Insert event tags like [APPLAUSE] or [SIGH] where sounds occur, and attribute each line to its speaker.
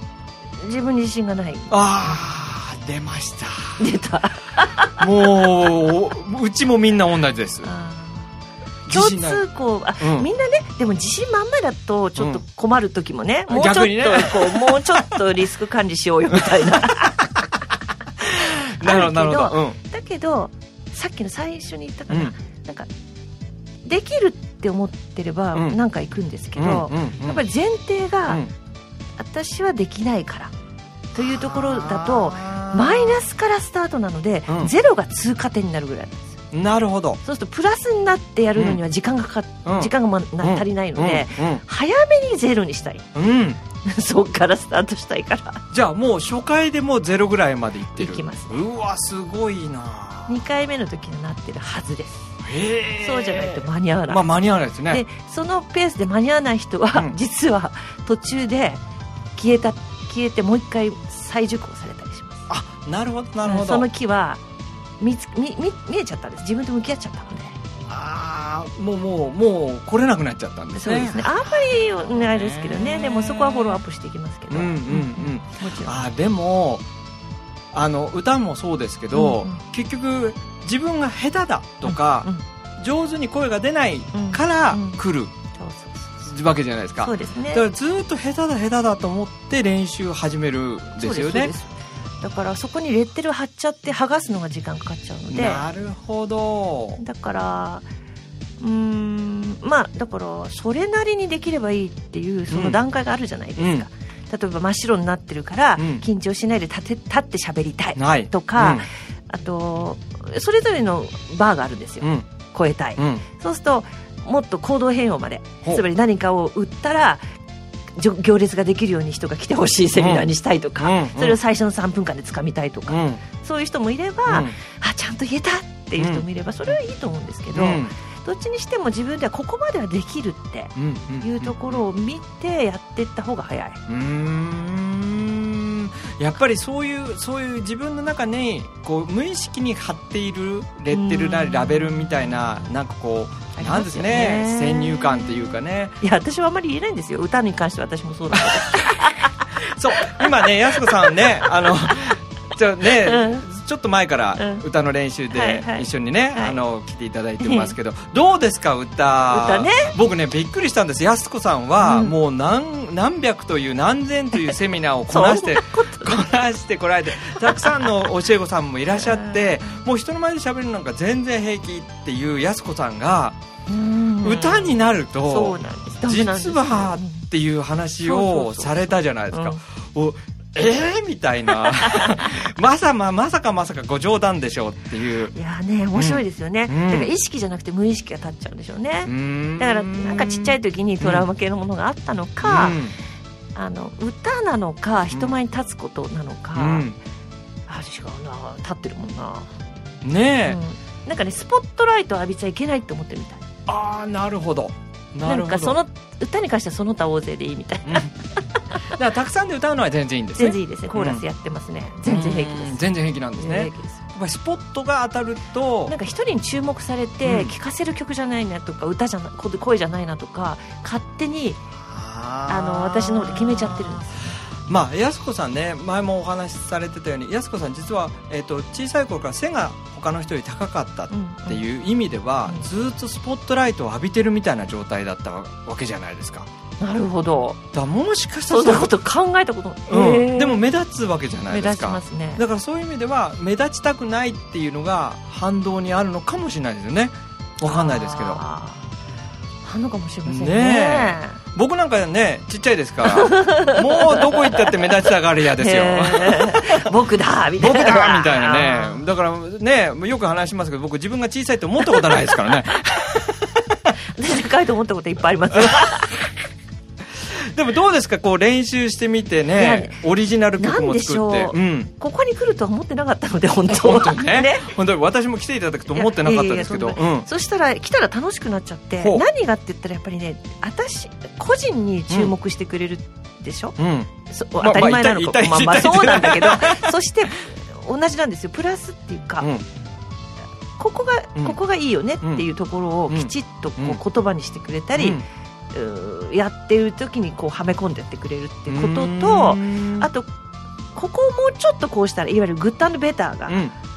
Speaker 1: 自分に自信がない。
Speaker 2: ああ出ました。
Speaker 1: 出た。
Speaker 2: もううちもみんな同じです。
Speaker 1: 共通項あ、
Speaker 2: うん。
Speaker 1: みんなねでも自信満々だとちょっと困る時もね、もうちょっとこう [LAUGHS] もうちょっとリスク管理しようよみたいな。[LAUGHS]
Speaker 2: なるほどなるほ
Speaker 1: あるけ
Speaker 2: ど。
Speaker 1: だけどさっきの最初に言ったかな、
Speaker 2: うん。
Speaker 1: なんかできるって思ってれば
Speaker 2: うん。
Speaker 1: なんか行くんですけ
Speaker 2: うん
Speaker 1: ど、
Speaker 2: うんうん。
Speaker 1: やっぱり前提が、
Speaker 2: うん
Speaker 1: 私はできないからというところだとマイナスからスタートなので、
Speaker 2: うん。
Speaker 1: ゼロが通過点になるぐらいなんですよ。
Speaker 2: なるほど。
Speaker 1: そうするとプラスになってやるのには時間がかか、
Speaker 2: うん。
Speaker 1: 時間がまな足りないので、
Speaker 2: うん。
Speaker 1: 早めにゼロにしたい。
Speaker 2: うん。う [LAUGHS] ん
Speaker 1: そっからスタートしたいから。
Speaker 2: じゃあもう初回でもうゼロぐらいまでいってる。
Speaker 1: いきます。
Speaker 2: うわすごいな。
Speaker 1: 2回目の時になってるはずです。そうじゃないと間に合わない、
Speaker 2: まあ間に合わないですね。
Speaker 1: でそのペースで間に合わない人は、
Speaker 2: うん。
Speaker 1: 実は途中で消えた消えてもう一回再受講されたりします。
Speaker 2: あなるほどなるほど。
Speaker 1: その木は見つ見見見えちゃったんです。自分と向き合っちゃったので。
Speaker 2: ああもうもうもう来れなくなっちゃったんですね。
Speaker 1: そうですね。あんまりあれですけどね。でもそこはフォローアップしていきますけど、
Speaker 2: うんうんうん。
Speaker 1: もちろん。
Speaker 2: あーでもあの歌もそうですけど、
Speaker 1: うんうん
Speaker 2: 結局自分が下手だとか、
Speaker 1: うん
Speaker 2: 上手に声が出ない
Speaker 1: うん
Speaker 2: から
Speaker 1: うん
Speaker 2: 来る
Speaker 1: そうそうそう
Speaker 2: わけじゃないですか、
Speaker 1: そうですね。
Speaker 2: だからずーっと下手だ下手だと思って練習始めるんですよね。
Speaker 1: だからそこにレッテル貼っちゃって剥がすのが時間かかっちゃうので。
Speaker 2: なるほど。
Speaker 1: だからうーんまあだからそれなりにできればいいっていうその段階があるじゃないですか、
Speaker 2: うん。
Speaker 1: 例えば真っ白になってるから、
Speaker 2: うん。
Speaker 1: 緊張しないで立て立って喋りたいとか、あとそれぞれのバーがあるんですよ、
Speaker 2: うん。
Speaker 1: 超えたい、
Speaker 2: うんうん。
Speaker 1: そうするともっと行動変容までつまり何かを売ったら行列ができるように人が来てほしいセミナーにしたいとか、
Speaker 2: うんうん
Speaker 1: それを最初の3分間で掴みたいとか、
Speaker 2: うん。
Speaker 1: そういう人もいれば、
Speaker 2: うん。
Speaker 1: あちゃんと言えたっていう人もいれば、それはいいと思うんですけど、
Speaker 2: うん。
Speaker 1: どっちにしても自分ではここまではできるって
Speaker 2: うん
Speaker 1: いうところを見てやっていった方が早い。
Speaker 2: うーん。やっぱりそういうそういう自分の中にこう無意識に貼っているレッテルなり
Speaker 1: うん。
Speaker 2: ラベルみたいななんかこうなんです
Speaker 1: ね。
Speaker 2: ね先入観っていうかね。
Speaker 1: いや私はあまり言えないんですよ。歌に関しては私もそうだけ [LAUGHS]
Speaker 2: そう今ねやす子さんねあのじゃあね、
Speaker 1: うん。
Speaker 2: ちょっと前から
Speaker 1: うん。
Speaker 2: 歌の練習
Speaker 1: はい
Speaker 2: で
Speaker 1: はい。
Speaker 2: 一緒にね、
Speaker 1: はい。
Speaker 2: あの来ていただいてますけど、どうですか歌？
Speaker 1: 歌ね。
Speaker 2: 僕ねびっくりしたんです。やす子さんは、
Speaker 1: うん。
Speaker 2: もう何何百という何千というセミナーをこなして [LAUGHS]
Speaker 1: こ
Speaker 2: なしてこられてたくさんの教え子さんもいらっしゃってもう人の前で喋るなんか全然平気っていうやす子さんが、
Speaker 1: うん
Speaker 2: 歌になる
Speaker 1: そ
Speaker 2: と実はっていう話をされたじゃないですか。えー、みたいな。[LAUGHS] まさままさかまさかご冗談でしょうっていう。
Speaker 1: いやね面白いですよね、
Speaker 2: うん。
Speaker 1: だから意識じゃなくて無意識が立っちゃうんでしょうね、だからなんかちっちゃい時にトラウマ系のものがあったのか、あの歌なのか人前に立つことなのか、
Speaker 2: うん。
Speaker 1: あ違うな立ってるもんな、
Speaker 2: ねえ、
Speaker 1: うん、なんかねスポットライト浴びちゃいけないって思ってるみたい
Speaker 2: ああなるほど。な
Speaker 1: んかその歌に関してはその他大勢でいいみたいな。
Speaker 2: うん。だからたくさんで歌うのは全然いいんですね。
Speaker 1: 全然いいですね。コーラスやってますね、全然平気です。
Speaker 2: うん。全然平気なんですね。やっぱりスポットが当たると
Speaker 1: なんか一人に注目されて
Speaker 2: うん。
Speaker 1: 聴かせる曲じゃないなとか歌じゃな声じゃないなとか勝手にあの私の方で決めちゃってるんです。
Speaker 2: まあ安子さんね前もお話しされてたように安子さん実は、えー、と小さい頃から背が他の人より高かったっていう意味では、
Speaker 1: うん
Speaker 2: ずっとスポットライトを浴びてるみたいな状態だったわけじゃないですか。
Speaker 1: なるほど。
Speaker 2: だもしかしたら
Speaker 1: そんなこと考えたこと
Speaker 2: うん。でも目立つわけじゃない
Speaker 1: 目立ち
Speaker 2: ですか
Speaker 1: ますね。
Speaker 2: だからそういう意味では目立ちたくないっていうのが反動にあるのかもしれないですよね。わかんないですけど。
Speaker 1: あー。あんのかもしれませんね。
Speaker 2: ね僕なんかねちっちゃいですから [LAUGHS] もうどこ行ったって目立ちたがるやですよ。
Speaker 1: 僕だみたい
Speaker 2: 僕
Speaker 1: な
Speaker 2: だみたいなね。だからねよく話しますけど僕自分が小さいって思ったことないですからね。[LAUGHS]
Speaker 1: 私高いと思ったこといっぱいありますよ [LAUGHS]
Speaker 2: でもどうですかこう練習してみてねオリジナル曲も作って。
Speaker 1: ょう。
Speaker 2: うん。
Speaker 1: ここに来るとは思ってなかったので本当
Speaker 2: 本ね。
Speaker 1: ね。
Speaker 2: 本当に私も来ていただくと思ってなかったですけど。
Speaker 1: そしたら来たら楽しくなっちゃって何がって言ったらやっぱりね私個人に注目してくれるでしょ、
Speaker 2: うん。
Speaker 1: 当たり前なのか、
Speaker 2: まあ
Speaker 1: まあそうなんだけど。[LAUGHS] そして同じなんですよ。プラスっていうか、
Speaker 2: うん。
Speaker 1: ここが
Speaker 2: うん。
Speaker 1: ここがいいよねっていうところをきちっとこ
Speaker 2: う
Speaker 1: 言葉にしてくれたり、
Speaker 2: うん。
Speaker 1: うーやってる時にこうはめ込んでってくれるっていうことと
Speaker 2: うん。
Speaker 1: あとここをもうちょっとこうしたらいわゆるグッドベターが、
Speaker 2: うん。